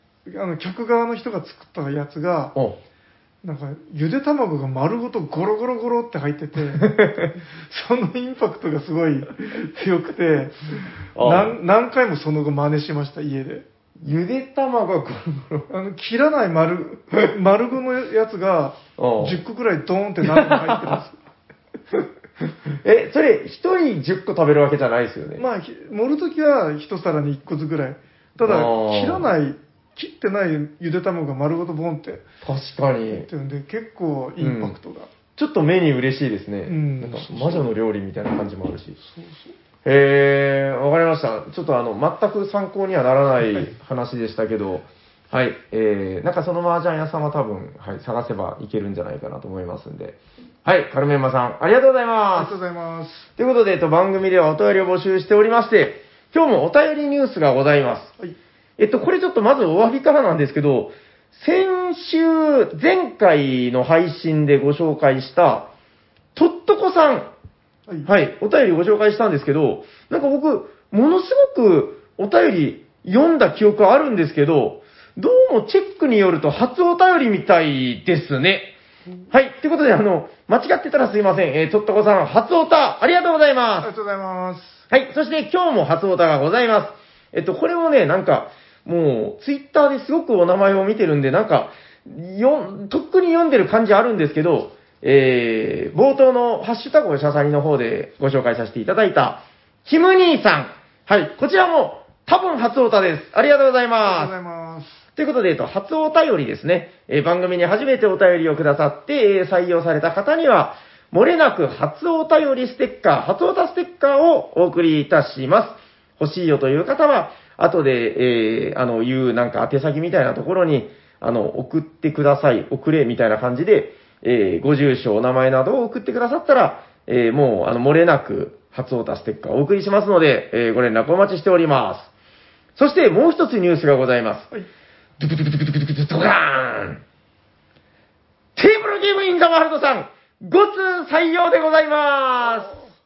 あの、客側の人が作ったやつが、うんなんか、ゆで卵が丸ごとゴロゴロゴロって入 ってて、そのインパクトがすごい強くて、あ何何回もその後真似しました、家で。ゆで卵がゴロあの、切らない丸、 丸具のやつが、ゴロ。うん10個くらいドーンって何個も入ってまえ、それ、一人10個食べるわけじゃないですよね。 す。まあ、ひ盛るときは一皿に1個ずつぐらい。ただ、あー切らない、切ってないゆで卵が丸ごとボンって確か入にって。るんで、結構インパクトが。ちょっと目に嬉しいですね。うんなんか魔女の料理みたいな感じもあるし。そうそう。へえ、わかりました。ちょっとあの、全く参考にはならない話でしたけど、はい、えー、なんかその麻雀屋さんは多分、はい、探せばいけるんじゃないかなと思いますんで。はい、カルメンマさん、ありがとうございありまがすとう。ございます。ということで、えっと、番組ではお便りを募集しておりまして、今日もお便りニュースがございます。はいえっと、これちょっとまずお詫びからなんですけど、先週、前回の配信でご紹介した、とっとこさん。はい。はい、お便りご紹介したんですけど、なんか僕、ものすごくお便り読んだ記憶あるんですけど、どうもチェックによると初お便りみたいですね。はい、ということで、あの、間違ってたらすいません。えー、とっとこさん、初おた、ありがとうございありますが。とうございます。はい。そして今日も初オタがございます。えっと、これもね、なんか、もう、ツイッターですごくお名前を見てるんで、なんか、よ、とっくに読んでる感じあるんですけど、えー、冒頭のハッシュタグおしゃさりの方でご紹介させていただいた、キム兄さん。はい。こちらも、多分初オタです。ありがとうございあまりすがとうござ。います。ということで、えっと、初お便りですね。えー番組に初めてお便りをくださって、えー採用された方には、漏れなく初お便りステッカー、初おたステッカーをお送りいたします。欲しいよという方は、後で、えーあの、言うなんか宛先みたいなところに、あの、送ってください、送れ、みたいな感じで、えーご住所、お名前などを送ってくださったら、えーもう、あの、漏れなく初おたステッカーをお送りしますので、えーご連絡お待ちしております。そして、もう一つニュースがございます。はい。ドゥクドゥクドゥクドゥクドゥクドゥクドカーンテーブルゲームインザワールドさん、5通採用でございます